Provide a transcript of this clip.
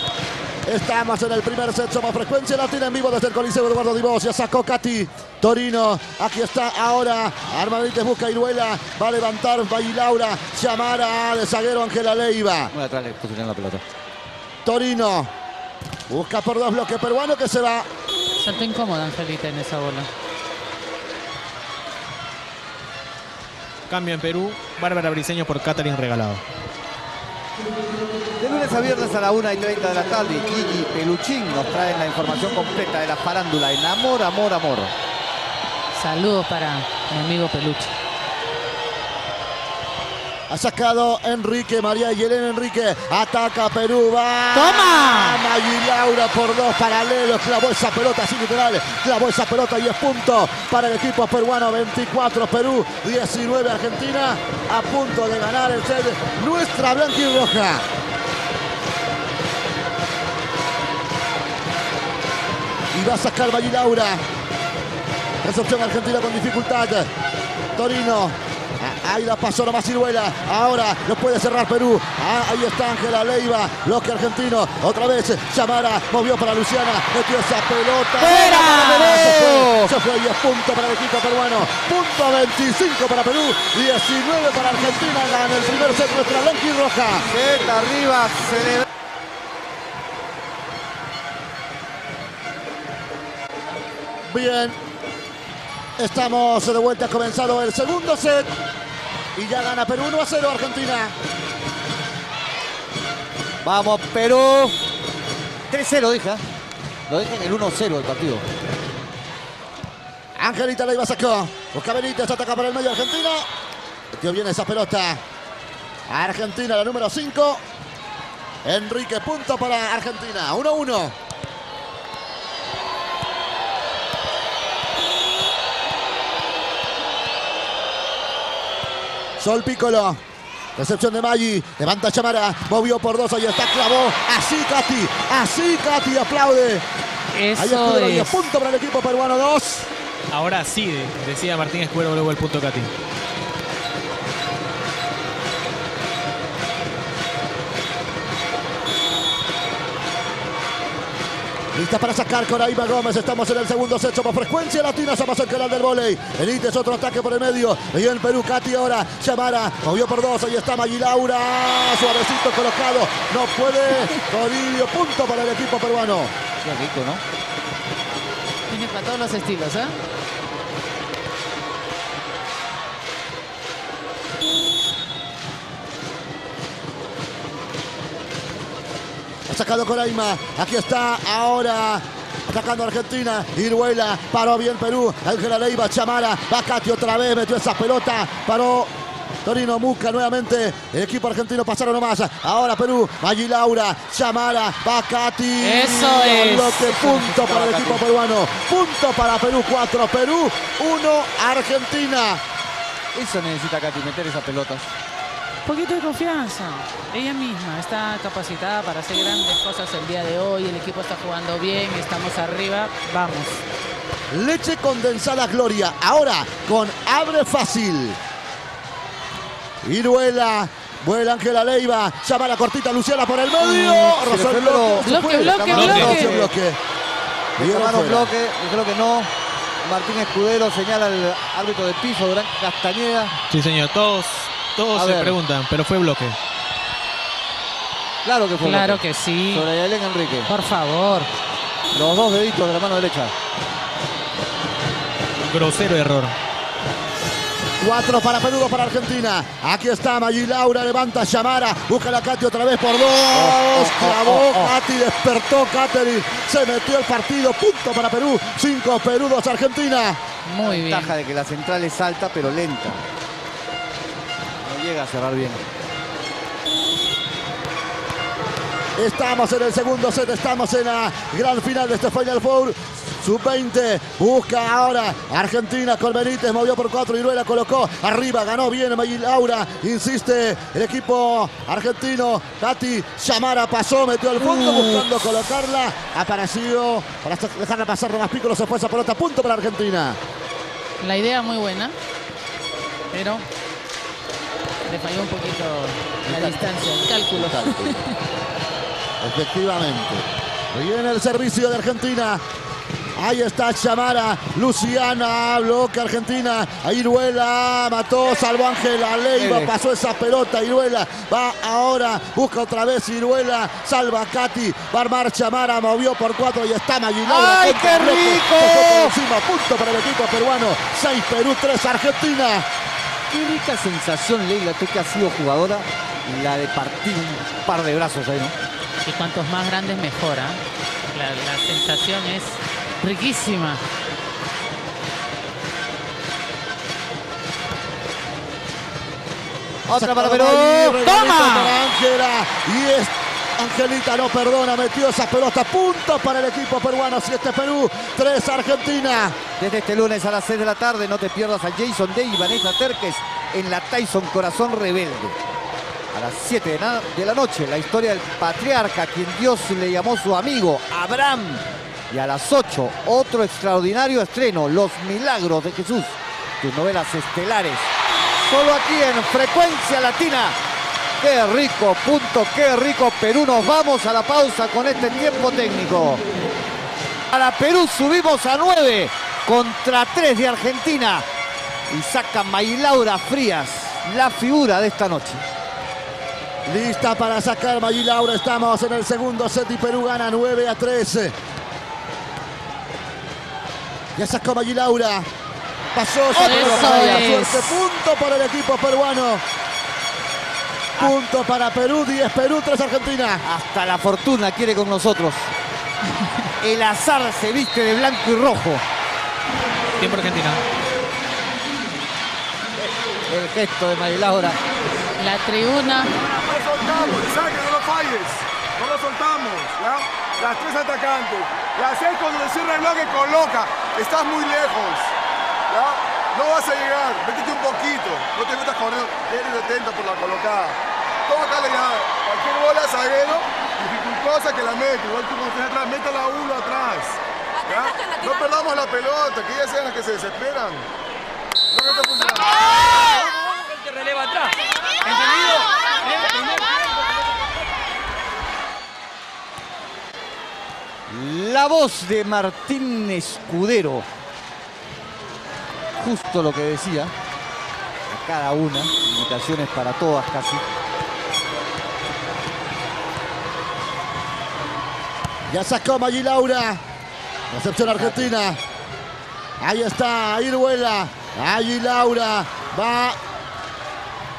Estamos en el primer set, somos frecuencia latina en vivo desde el Coliseo Eduardo Divos. Ya sacó Katy Torino. Aquí está ahora. Armadites busca Iruela. Va a levantar Bailaura. Llamara de zaguero Ángela Leiva. Muy atrás le pusieron la pelota. Torino. Busca por dos bloques peruano que se va. Saltó incómoda Angelita en esa bola. Cambio en Perú. Bárbara Briseño por Catherine Regalado. De lunes a viernes a la 1 y 30 de la tarde, Gigi Peluchín nos trae la información completa de la farándula en Amor, Amor, Amor. Saludos para mi amigo Peluche. Ha sacado Enrique, María y Elena Enrique. Ataca Perú. Va. ¡Toma! Magui Laura por dos paralelos. Clavó esa pelota así literal. Clavó esa pelota y es punto para el equipo peruano. 24 Perú, 19 Argentina. A punto de ganar el set. Nuestra blanca y roja. Y va a sacar Magui Laura. Recepción argentina con dificultad. Torino. Ah, Ahí la pasó nomás Ciruela. Ahora lo puede cerrar Perú. Ah, ahí está Ángela Leiva. Bloque argentino. Otra vez Chamara movió para Luciana. Metió esa pelota. ¡Fuera! Se fue. Se fue y es punto para el equipo peruano. Punto 25 para Perú. 19 para Argentina. Gana el primer set nuestra blanca y roja. Set arriba. Bien. Estamos de vuelta. Ha comenzado el segundo set. Y ya gana Perú 1 a 0 Argentina. Vamos, Perú. 3-0, dije. ¿eh? Lo dije en el 1-0 el partido. Angelita Leiva sacó. Busca Benítez, ataca por el medio Argentina. Metió bien esa pelota. Argentina, la número 5. Enrique, punto para Argentina. 1-1. Sol Piccolo. Recepción de Maggi. Levanta Chamara. Movió por dos. Ahí está. Clavó. Así Katy. Así Katy. Aplaude. Ahí Eso escudero y es. punto para el equipo peruano. 2. Ahora sí, de- decía Martín Escuero luego el punto Katy. Lista para sacar Coraima Gómez. Estamos en el segundo set. Somos frecuencia latina. Somos el canal del volei. Benítez, otro ataque por el medio. Y en Perú, Katy ahora. Chamara. Movió por dos. Ahí está Magui Laura. Suavecito colocado. No puede. Toribio. Punto para el equipo peruano. Qué rico, ¿no? Tiene para todos los estilos, ¿eh? Ha sacado Coraima. Aquí está ahora. Atacando a Argentina. Iruela. Paró bien Perú. Ángela Leiva. Chamara. Bacati otra vez. Metió esa pelota. Paró. Torino Muca nuevamente. El equipo argentino pasaron nomás. Ahora Perú. Maggi Laura. Chamara. Bacati. Eso es. Bloque punto para el equipo peruano. Punto para Perú. 4. Perú. 1. Argentina. Eso necesita Katy, meter esas pelotas. Poquito de confianza. Ella misma está capacitada para hacer grandes cosas el día de hoy. El equipo está jugando bien, estamos arriba. Vamos. Leche condensada Gloria. Ahora con Abre Fácil. Iruela. Vuela Ángela Leiva. Llama la cortita Luciana por el medio. El fue bloque. Bloque, bloque, bloque. no, bloque. Mano fuera. bloque, yo creo que no. Martín Escudero señala al árbitro de piso, Durán Castañeda. Sí, señor. Todos, todos A se ver. preguntan, pero fue bloque. Claro que fue Claro bloque. que sí. Sobre Yalén Enrique. Por favor. Los dos deditos de la mano derecha. Grosero error. Cuatro para Perú, dos para Argentina. Aquí está Maggi Laura, levanta Chamara, busca la Katy otra vez por dos. oh, Clavó oh, oh. Katy, despertó Catherine. Se metió el partido, punto para Perú. Cinco Perú, dos Argentina. Muy bien. Ventaja de que la central es alta pero lenta. Llega a cerrar bien. Estamos en el segundo set, estamos en la gran final de este Final Four. Sub-20, busca ahora Argentina con Benítez, movió por cuatro, Iruela colocó arriba, ganó bien Laura, insiste el equipo argentino, Katy Chamara pasó, metió al fondo buscando colocarla, apareció para dejarla pasar más Piccolo, se fue esa pelota, punto para Argentina. La idea muy buena, pero le falló un poquito la distancia, el cálculo. Efectivamente. Viene el servicio de Argentina. Ahí está Chamara, Luciana, bloque Argentina, Iruela, mató, salvó Ángela Leiva, pasó esa pelota, Iruela, va ahora, busca otra vez Iruela, salva a Katy, va a armar Chamara, movió por cuatro y está Maguilaura. ¡Ay, qué rico! encima, punto para el equipo peruano, 6 Perú, 3 Argentina. Qué rica sensación, Leila, tú que has sido jugadora, la de partir un par de brazos ahí, ¿no? Y cuantos más grandes mejora. La, la sensación es riquísima. Otra para Perú. ¡Toma! para Ángela. Y es Angelita no perdona, metió esa pelota. Punto para el equipo peruano. 7 Perú, 3 Argentina. Desde este lunes a las 6 de la tarde no te pierdas a Jason Day y Vanessa Terques en la Tyson Corazón Rebelde. A las 7 de la, noche, la historia del patriarca, quien Dios le llamó su amigo, Abraham. Y a las 8, otro extraordinario estreno, Los Milagros de Jesús, tus novelas estelares. Solo aquí en Frecuencia Latina. Qué rico, punto, qué rico Perú. Nos vamos a la pausa con este tiempo técnico. Para Perú subimos a 9 contra 3 de Argentina. Y saca Maylaura Frías, la figura de esta noche. Lista para sacar Maggi Laura. Estamos en el segundo set y Perú gana 9 a 13. Ya sacó Maggi Laura. Pasó, la. Suerte, punto para el equipo peruano. Punto para Perú, 10 Perú, 3 Argentina. Hasta la fortuna quiere con nosotros. El azar se viste de blanco y rojo. Tiempo Argentina. El gesto de Maylaura. La tribuna. No lo soltamos, Isaac, no lo falles. No lo soltamos, ¿ya? Las tres atacantes. La seis cuando le cierra el bloque, coloca. Estás muy lejos, ¿ya? No vas a llegar. Métete un poquito. No te metas corriendo. Eres atento por la colocada. Tócale ya. Cualquier bola, zaguero, dificultosa que la mete. Igual tú cuando estés atrás, métala uno atrás. ¿ya? No perdamos la pelota, que ellas sean las que se desesperan. No que está funcionando. Él te releva atrás. ¿Entendido? La voz de Martín Escudero. Justo lo que decía. A cada una. Invitaciones para todas casi. Ya sacó Maggi Laura. Recepción argentina. Ahí está, Iruela. Allí Laura. Va.